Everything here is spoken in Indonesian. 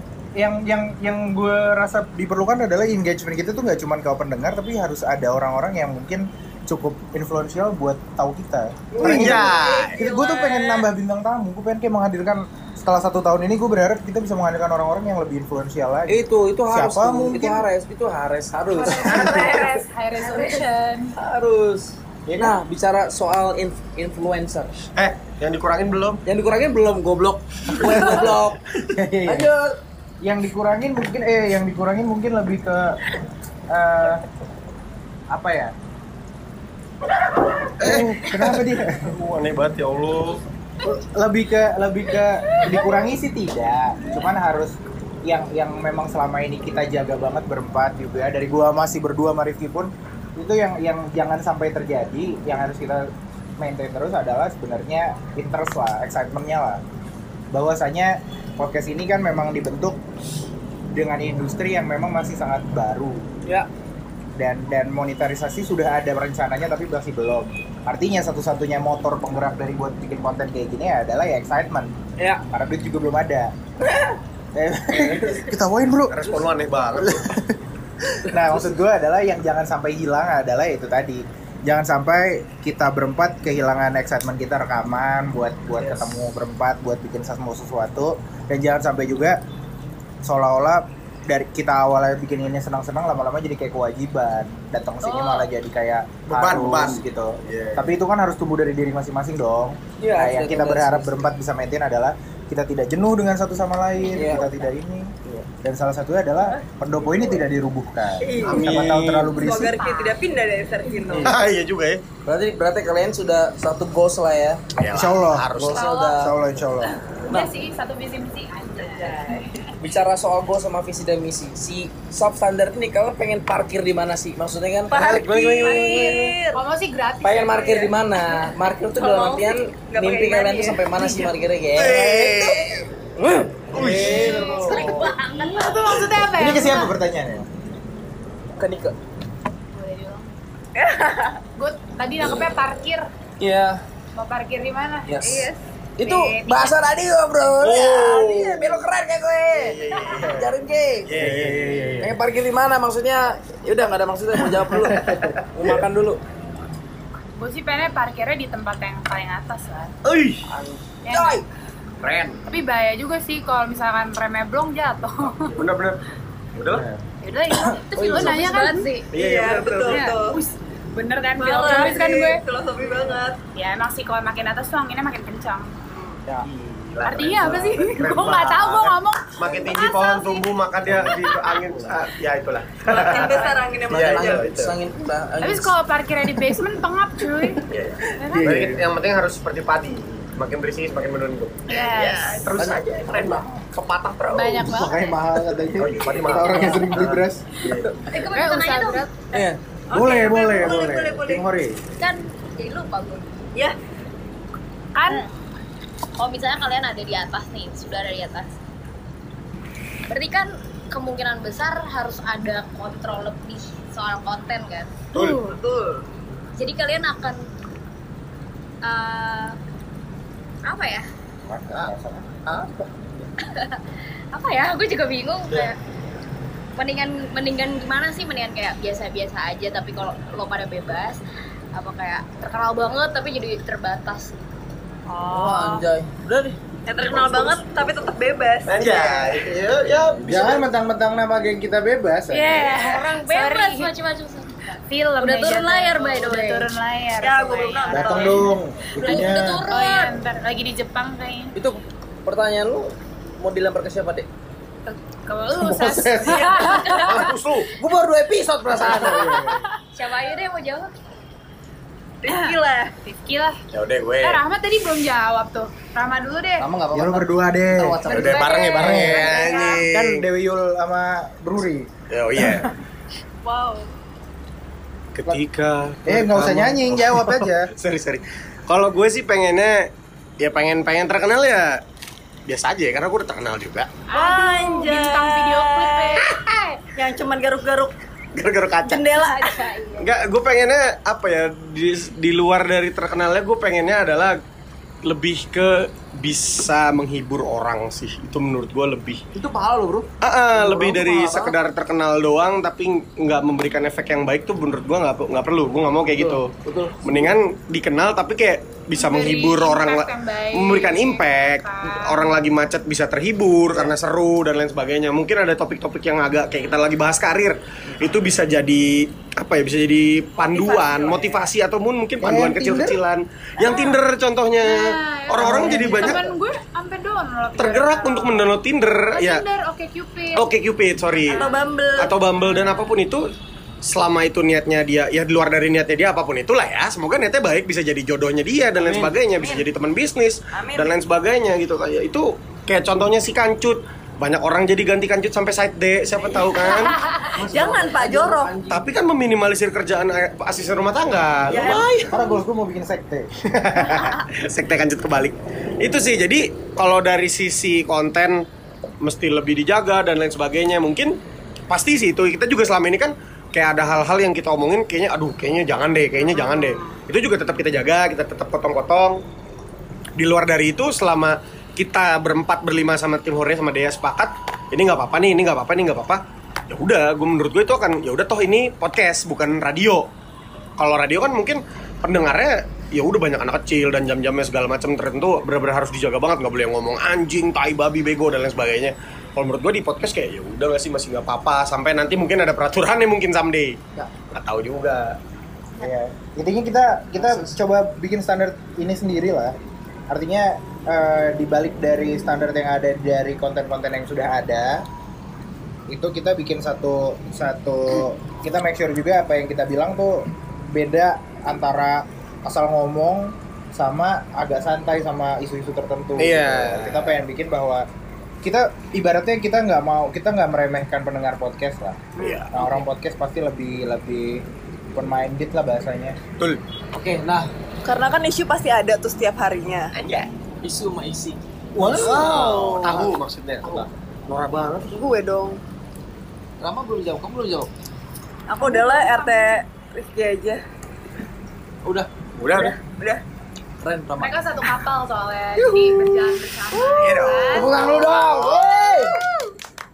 yang yang yang gue rasa diperlukan adalah engagement kita tuh nggak cuma ke pendengar tapi harus ada orang-orang yang mungkin cukup influential buat tahu kita. Iya. Gue tuh pengen nambah bintang tamu. Gue pengen kayak menghadirkan setelah satu tahun ini gue berharap kita bisa menghadirkan orang-orang yang lebih influential lagi. Itu itu harus Siapa tuh. mungkin? itu harus itu harus harus High res- high resolution. harus. Nah, bicara soal inf- influencer. Iya kan? Eh, yang dikurangin belum? Yang dikurangin belum goblok. Gue goblok. Iya, Iya. Lanjut. yang dikurangin mungkin eh yang dikurangin mungkin lebih ke eh, apa ya eh kenapa dia aneh banget ya Allah. lebih ke lebih ke dikurangi sih tidak cuman harus yang yang memang selama ini kita jaga banget berempat juga ya. dari gua masih berdua sama Rifki pun itu yang yang jangan sampai terjadi yang harus kita maintain terus adalah sebenarnya interest lah excitementnya lah bahwasanya podcast ini kan memang dibentuk dengan industri yang memang masih sangat baru Ya. dan dan monetarisasi sudah ada rencananya tapi masih belum. Artinya satu-satunya motor penggerak dari buat bikin konten kayak gini adalah ya excitement. Ya. Karena duit juga belum ada. Ketawain bro. Respon lu aneh banget. Nah maksud gue adalah yang jangan sampai hilang adalah itu tadi. Jangan sampai kita berempat kehilangan excitement kita rekaman buat buat Yes. ketemu berempat buat bikin sesuatu sesuatu dan jangan sampai juga seolah-olah dari kita awalnya bikin ini senang-senang lama-lama jadi kayak kewajiban datang ke Oh. sini malah jadi kayak Beban, harus beban. gitu Iya. tapi itu kan harus tumbuh dari diri masing-masing dong Iya, Nah, harus yang dari kita diri berharap masing-masing. berempat bisa maintain adalah kita tidak jenuh dengan satu sama lain Iya. kita tidak ini dan salah satunya adalah pendopo ini tidak dirubuhkan Iya. siapa tahu terlalu Semoga berisik Rifki tidak pindah dari Sarjino. iya juga ya. Iya, Berarti berarti kalian sudah satu goals lah ya. Insya Allah Goalsnya udah Nah. Insya Allah Insya Allah Udah Iya sih, satu visi misi aja. bicara soal goal sama visi dan misi si substandard ini kalian pengen parkir di mana sih maksudnya kan Parkir. Gimana, gimana, gimana, gimana? Kalau sih gratis. pengen ya, parkir Bang, di ya. mana parkir tuh Kalau dalam mau artian sih, nggak mimpi pakai kalian berani tuh ya. sampai mana sih parkirnya ya Eh. Wih. Serik banget. Itu maksudnya apa ya? Ini ke siapa pertanyaannya? Ke Nike. Gue tadi nangkepnya parkir. Iya. Mau parkir di mana? Iya. Yes. Yes. Itu Di- bahasa tadi gue bro. Oh. Ya, ini belok keren kayak gue. Jarin Ki. Pengen parkir di mana maksudnya? Ya udah nggak ada maksudnya mau jawab dulu. mau makan dulu. Gue sih pengennya parkirnya di tempat yang paling atas lah. Oi. Ya nggak? Keren. Tapi bahaya juga sih kalau misalkan remnya blong jatuh. Bener-bener. Udah lah. Yaudah itu, itu Oh, sih iya, lo nanya filosofis kan banget sih. Iya, Iya, iya, betul, Iya. betul. Wis, Bener kan, Parah filosofis kan sih, gue filosofi banget. Ya emang sih kalau makin atas tuh anginnya makin kencang Ya. Artinya apa sih? Keren Gue ya, nggak tahu, gue banget. ngomong Makin tinggi pohon tumbuh maka dia di angin ah, ya itulah. Makin besar anginnya, Iya, makin iya, jauh. itu. Angin Habis Iya, kalau parkirnya di basement pengap cuy Iya, Berarti yang penting harus seperti padi. Makin berisi semakin menunduk. Yes Terus aja keren banget. Kepatah bro. Iya. Oh, iya, Banyak banget. Makanya mahal katanya. padi Kita mahal. Iya. orang yang sering beli beras. Itu Eh, kan nanya dong Iya. Boleh, boleh, boleh, boleh. boleh, boleh. King Hori. Kan jadi lupa gue. Ya Kan Kalau misalnya kalian ada di atas nih, sudah ada di atas. Berarti kan kemungkinan besar harus ada kontrol lebih soal konten kan? Betul Betul Jadi kalian akan eh, apa ya? apa ya gue juga bingung kayak mendingan mendingan gimana sih mendingan kayak biasa-biasa aja tapi kalau lo pada bebas apa kayak terkenal banget tapi jadi terbatas gitu. Oh, anjay. Udah deh. Yang terkenal banget tapi tetap bebas. Anjay. Iya. Jangan mentang-mentang nama geng kita bebas. Iya, orang bebas macam-macam Film udah ya, turun jatuh. layar by the Udah way turun layar Ya, gue belum Datang dong. Itunya. Udah turun. Oh iya, ntar lagi di Jepang kayaknya Itu pertanyaan lu mau dilempar ke siapa, Dek? Kalau lu, Sas Proses. Mampus lu. Gua baru dua episode perasaan. siapa aja deh yang mau jawab Rifki lah Rifki lah Ya udah gue. Eh Rahmat tadi belum jawab tuh Rahmat dulu deh Ya lu berdua deh. Ya udah bareng ya bareng ya. anjing. Kan Dewi Yul sama Bruri. Oh iya. Wow Ketika Eh, nggak usah pertama- Oh, nyanyi, jawab aja. sorry sorry. Kalau gue sih pengennya ya pengen pengen terkenal ya biasa aja ya, karena gue udah terkenal juga. Aduh, bintang video klip ya. Yang cuman garuk-garuk Gara-gara kaca. jendela. Enggak, gue pengennya apa ya di, di luar dari terkenalnya gue pengennya adalah lebih ke bisa menghibur orang sih itu menurut gue lebih Itu pahala lo, Bro. Ah, ah, lebih Orang tuh dari mahal sekedar terkenal doang tapi nggak memberikan efek yang baik tuh menurut gue nggak nggak perlu gue nggak mau kayak gitu Betul. mendingan dikenal tapi kayak bisa Memberi menghibur impact orang la- yang baik. memberikan impact orang lagi macet bisa terhibur karena seru dan lain sebagainya mungkin ada topik-topik yang agak kayak kita lagi bahas karir itu bisa jadi apa ya bisa jadi panduan motivasi, ataupun mungkin panduan yang kecil-kecilan yang Tinder contohnya Eh, orang-orang jadi banyak Nah, ya iya. Temen gue sampai download tergerak untuk mendownload Tinder Oh, ya Tinder, Oke Cupid. Oke Cupid, sorry. Atau Bumble. Atau Bumble dan apapun itu selama itu niatnya dia ya di luar dari niatnya dia apapun itulah ya semoga niatnya baik bisa jadi jodohnya dia dan lain Amin. sebagainya bisa jadi teman bisnis dan lain sebagainya gitu kayak itu kayak contohnya si kancut banyak orang jadi ganti kancut sampai side D siapa tahu kan Jangan Pak Jorok. tapi kan meminimalisir kerjaan a- asisten rumah tangga Ya. lumayan Karena goals gue mau bikin sekte. sekte kancut kebalik itu sih jadi kalau dari sisi konten mesti lebih dijaga dan lain sebagainya mungkin pasti sih itu kita juga selama ini kan kayak ada hal-hal yang kita omongin kayaknya aduh kayaknya jangan deh kayaknya jangan deh itu juga tetap kita jaga kita tetap potong-potong di luar dari itu selama kita berempat berlima sama tim Hore sama Dea sepakat ini nggak apa-apa nih ini nggak apa-apa ini nggak apa-apa ya udah gue menurut gue itu akan ya udah toh ini podcast bukan radio kalau radio kan mungkin pendengarnya ya udah banyak anak kecil dan jam-jamnya segala macam tertentu benar-benar harus dijaga banget nggak boleh yang ngomong anjing tai babi bego dan lain sebagainya kalau menurut gue di podcast kayak ya udah nggak sih masih nggak apa-apa sampai nanti mungkin ada peraturan nih mungkin someday Ya. nggak tahu juga Iya. Intinya kita kita coba bikin standar ini sendiri lah. Artinya eh, dibalik dari standar yang ada dari konten-konten yang sudah ada itu kita bikin satu satu kita make sure juga apa yang kita bilang tuh beda antara asal ngomong sama agak santai sama isu-isu tertentu. Iya. Kita pengen bikin bahwa kita ibaratnya kita nggak mau kita nggak meremehkan pendengar podcast lah. Iya. Nah, orang podcast pasti lebih lebih open minded lah bahasanya. Betul. Oke, nah Karena kan isu pasti ada tuh setiap harinya. Iya. Isu sama isi. Wow. Tahu maksudnya. Nora banget. Gue dong. Lama belum jawab, kamu belum jawab. Aku udahlah RT Rizky aja. Udah. Udah, udah. Udah. Keren Rama. Mereka satu kapal soalnya, jadi berjalan bersama. Iya ya kan? Woi.